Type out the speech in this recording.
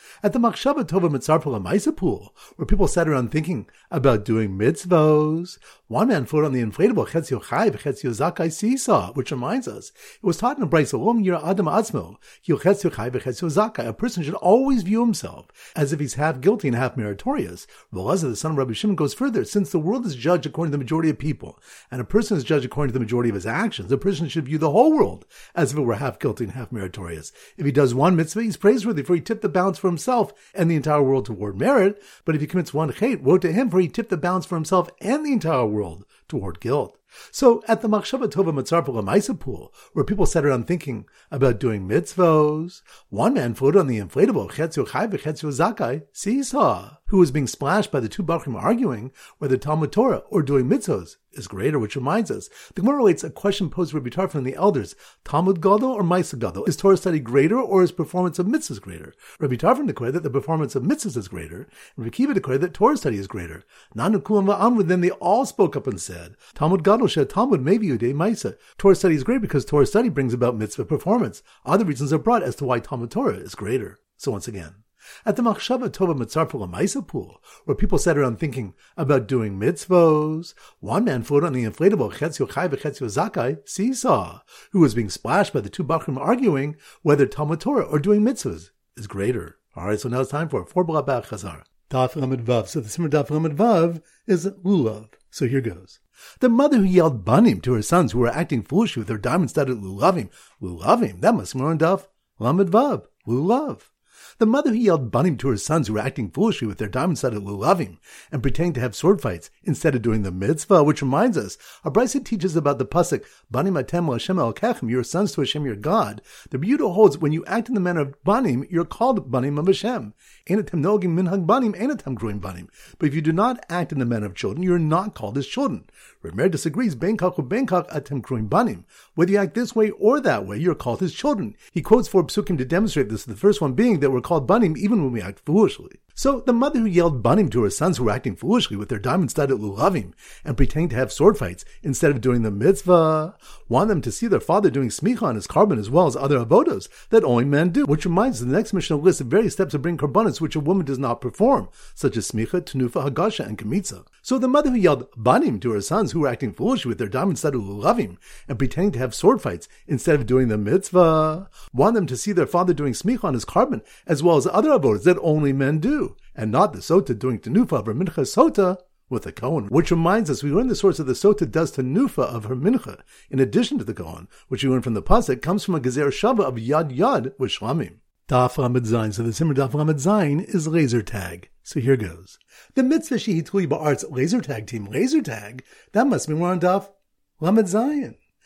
at the Machshava Tova Mitzarpala Maisa pool, where people sat around thinking about doing mitzvos. One man floated on the inflatable Chetzio Chai Chetzio Zakai seesaw, which reminds us, it was taught in a Brisa, Om Yir Adam Atzmo, Chetzio Chai Chetzio Zakai. A person should always view himself as if he's half guilty and half meritorious. Velazar, the son of Rabbi Shimon, goes further. Since the world is judged according to the majority of people, and a person is judged according to the majority of his actions, a person should view the whole world as if it were half guilty and half meritorious. If he does one mitzvah, he's praiseworthy, for he tipped the balance for himself himself and the entire world toward merit. But if he commits one hate, woe to him, for he tipped the balance for himself and the entire world toward guilt. So at the Machshava Tova Matzarpala Maisa pool, where people sat around thinking about doing mitzvos, one man floated on the inflatable Chetzio Chai Chetzio Zakai seesaw, who was being splashed by the two Bachrim arguing whether Talmud Torah or doing mitzvos is greater, which reminds us. The Gemara relates a question posed Rabbi Tarfon and the elders, Talmud Gadol or Maisa Gadol? Is Torah study greater or is performance of mitzvahs greater? Rabbi Tarfon declared that the performance of mitzvahs is greater, and Rabbi Kiva declared that Torah study is greater. Nanu Kulam Va'amru, then they all spoke up and said, Talmud Gadol Shed Talmud may maybe Udei Maisa. Torah study is great because Torah study brings about mitzvah performance. Other reasons are brought as to why Talmud Torah is greater. So once again, at the Machshava Tova Mitzarpula Maisa pool, where people sat around thinking about doing mitzvos. One man floated on the inflatable Chetzio Chai Chetzio Zakai seesaw, who was being splashed by the two Bachrim arguing whether Talmud Torah or doing mitzvahs is greater. All right, so now it's time for four Blabach Chazar. Daf Lamed Vav. So the Simmer Daf Lamed Vav is Lulav. So here goes. The mother who yelled Banim to her sons who were acting foolishly with their diamond-studded Lulavim. Lulavim, that must be on Daf Lamed Vav. Lulav. The mother who yelled banim to her sons who were acting foolishly with their diamond-studded lulavim and pretending to have sword fights instead of doing the mitzvah, which reminds us, our Brisa teaches about the pasuk banim atem Hashem el kechem, your sons to Hashem your God. The Buddha holds when you act in the manner of banim, you're called banim of Hashem. Enatem nogim minhag banim, enatem growing banim. But if you do not act in the manner of children, you're not called as children. Remer disagrees. Benkach or benkach atem kruim banim. Whether you act this way or that way, you're called his children. He quotes four psukim to demonstrate this. The first one being that we're called banim even when we act foolishly. So the mother who yelled banim to her sons who were acting foolishly with their diamond-studded lulavim and pretending to have sword fights instead of doing the mitzvah, wanted them to see their father doing smicha on his korban as well as other avodos that only men do. Which reminds the next Mishnah lists of various steps of bringing korbanos which a woman does not perform, such as smicha, tenufa, hagasha, and kemitza. So the mother who yelled banim to her sons who were acting foolish with their diamond-studded lulavim and pretending to have sword fights instead of doing the mitzvah, want them to see their father doing smicha on his korban as well as other avodos that only men do and not the sota doing tenufa of her mincha sota with the Kohen, which reminds us we learn the source of the sota does tenufa of her mincha, in addition to the Kohen, which we learn from the pasuk, comes from a gezer shava of yad yad with shlamim. Daf Lamed Zayin. So the Simmer Daf Lamed Zayin is laser tag. So here goes. The mitzvah shehituli ba'arts laser tag team laser tag. That must be more on Daf Lamed Zayin.